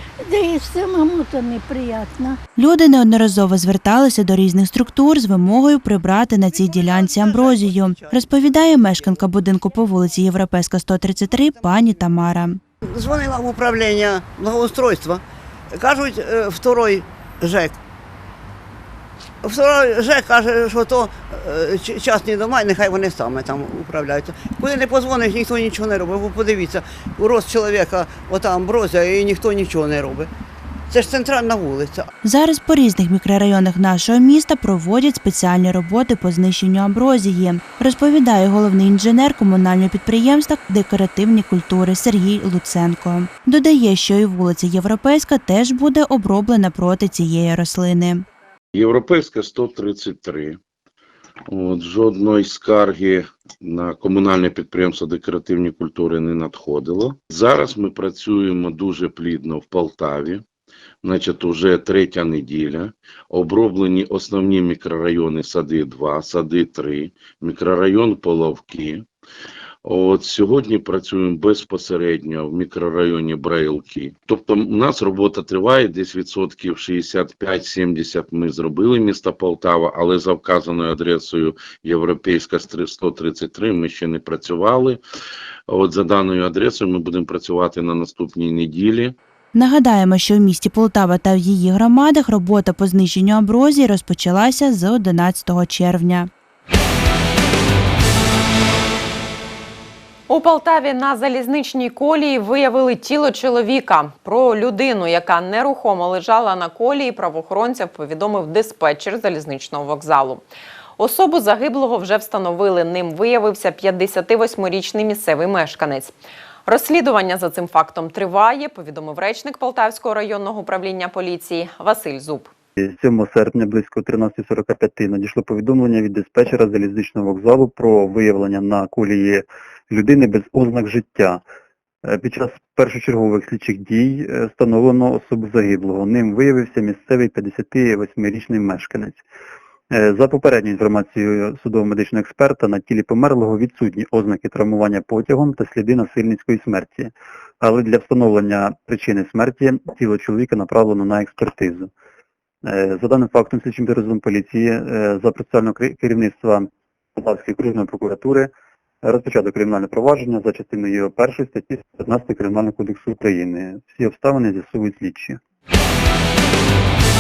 Да і самому то неприємно. Люди неодноразово зверталися до різних структур з вимогою прибрати на цій ділянці амброзію, розповідає мешканка будинку по вулиці Європейська 133 пані Тамара. Дзвонила в управління благоустройства. Кажуть, е, второй ЖЕК Ж каже, що то е, ч- частні дома, і нехай вони саме там управляються. Куди не позвониш, ніхто нічого не робить. Ви подивіться, рост чоловіка, ота амброзія, і ніхто нічого не робить. Це ж центральна вулиця. Зараз по різних мікрорайонах нашого міста проводять спеціальні роботи по знищенню амброзії, розповідає головний інженер комунального підприємства декоративні культури Сергій Луценко. Додає, що і вулиця Європейська теж буде оброблена проти цієї рослини. Європейська 133. От, жодної скарги на комунальне підприємство декоративні культури не надходило. Зараз ми працюємо дуже плідно в Полтаві. Значить, уже третя неділя. Оброблені основні мікрорайони Сади 2, Сади 3, мікрорайон Половки. От сьогодні працюємо безпосередньо в мікрорайоні Браїлки. Тобто, у нас робота триває десь відсотків 65-70 Ми зробили місто Полтава, але за вказаною адресою Європейська 133 ми ще не працювали. От за даною адресою ми будемо працювати на наступній неділі. Нагадаємо, що в місті Полтава та в її громадах робота по знищенню амброзії розпочалася з 11 червня. У Полтаві на залізничній колії виявили тіло чоловіка. Про людину, яка нерухомо лежала на колії, правоохоронцям повідомив диспетчер залізничного вокзалу. Особу загиблого вже встановили. Ним виявився 58-річний місцевий мешканець. Розслідування за цим фактом триває, повідомив речник Полтавського районного управління поліції Василь Зуб. 7 серпня близько 13.45 надійшло повідомлення від диспетчера залізничного вокзалу про виявлення на колії людини без ознак життя. Е, Під час першочергових слідчих дій е, встановлено особу загиблого. Ним виявився місцевий 58-річний мешканець. Е, За попередньою інформацією судово-медичного експерта, на тілі померлого відсутні ознаки травмування потягом та сліди насильницької смерті. Але для встановлення причини смерті тіло чоловіка направлено на експертизу. За даним фактом слідчим підрозділом поліції за процесуального керівництва Полтавської окружної прокуратури розпочато кримінальне провадження за частиною 1 статті 15 Кримінального кодексу України. Всі обставини з'ясовують слідчі.